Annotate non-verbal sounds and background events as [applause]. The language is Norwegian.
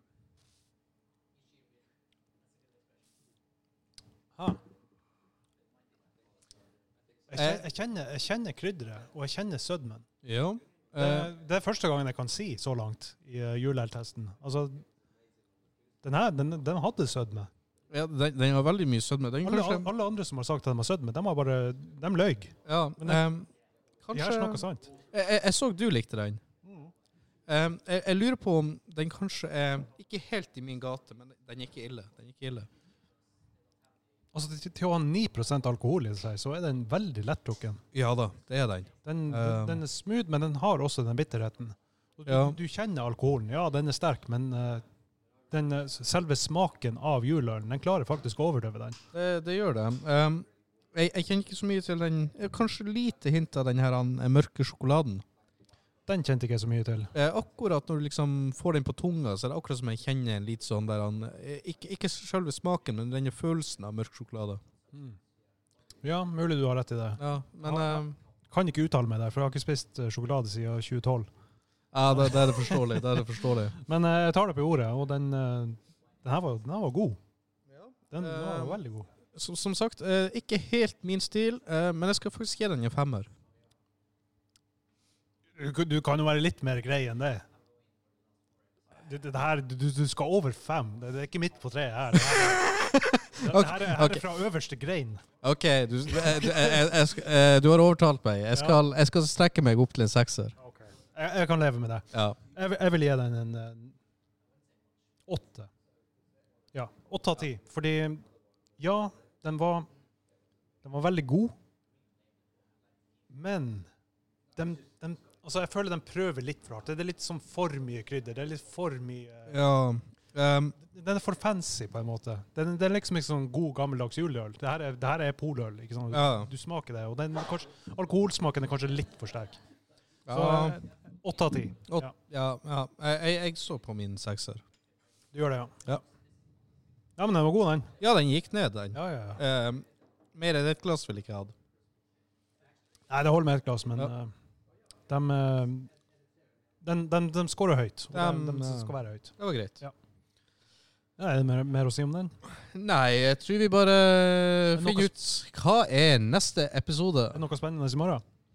Ha. Jeg kjen- Jeg kjenner, jeg kjenner krydderet, og jeg kjenner sødmen. Ja. Det, Eh, det er første gangen jeg kan si så langt i eh, juleøltesten. Altså, den her, den, den hadde sødme. ja den, den har veldig mye sødme. Den Alle, kanskje alle andre som har sagt at de har sødme, de har bare, de løy. Ja. Men ehm, De har snakket kanskje sant. jeg, jeg, jeg så du likte den. Ehm, jeg, jeg lurer på om den kanskje er ikke helt i min gate, men den er ikke ille. Den er ikke ille. Altså, til, til å ha 9 alkohol i seg, så er den veldig lettdrukken. Ja da, det er den. Den, den, Um. den er smooth, men den har også den bitterheten. Og Du, Ja. du kjenner alkoholen. Ja, den er sterk, men eh, den, eh, selve smaken av juleølen, den klarer faktisk å overdøve den. Det, det gjør det. Ehm, jeg, jeg kjenner ikke så mye til den eh, Kanskje lite hint av den her han, eh, mørke sjokoladen. Den kjente ikke jeg så mye til. Eh, akkurat når du liksom får den på tunga, så er det akkurat som jeg kjenner en litt sånn der han eh, Ikke, ikke selve smaken, men denne følelsen av mørk sjokolade. Ja, mulig du har rett i det. Ja, men Ja, ja. ehm, Kan ikke uttale meg der, for jeg har ikke spist eh, sjokolade siden 2012. ja, det, det er det forståelig. Det er det forståelig. Men eh, jeg tar det på ordet, og den, eh, den, her, var, den her var god. Den var Um. veldig god. Som, som sagt, eh, ikke helt min stil, eh, men jeg skal faktisk gi den en femmer. Du, kan- du kan jo være litt mer grei enn det. Det, det her, du, du skal over fem. Det, det er ikke midt på treet her. Det her, [laughs] det, det her, er, her ok. er fra øverste grein. OK, du, eh, du- eh, jeg, jeg, sk- eh, du har overtalt meg. Jeg skal, jeg skal strekke meg opp til en sekser. Jeg, jeg kan leve med det. Ja. Jeg, vil- jeg vil gi den en eh, åtte. Ja, åtte av ti. Fordi ja, den var, den var veldig god. Men dem- dem- altså jeg føler de prøver litt for hardt. Det er litt som for mye krydder. Det er litt for mye eh, Ja. ehm, Den er for fancy, på en måte. Den, den er liksom ikke sånn god, gammeldags juleøl. Det her er, det her er poløl. ikke sant? ja. Du smaker det, og den er kanskje, alkoholsmaken er kanskje litt for sterk. Så Ja. eh, åtte av ti. Åt- ja. ja, ja. Jeg, jeg, jeg så på min sekser. Du gjør det, ja. Ja. Ja, men den var god, den. Ja, den gikk ned, den. Ja, ja, ja. Ehm, mer enn ett glass ville jeg ikke hatt. Nei, det holder med ett glass, men Ja. eh, dem, eh, den, den, den scorer høyt. Og Dem, den, den eh, skal være høyt. Det var greit. Ja, er det mer, mer å si om den? Nei, jeg tror vi bare Men noe finner ut hva er neste episode. Er det noe spennende i morgen?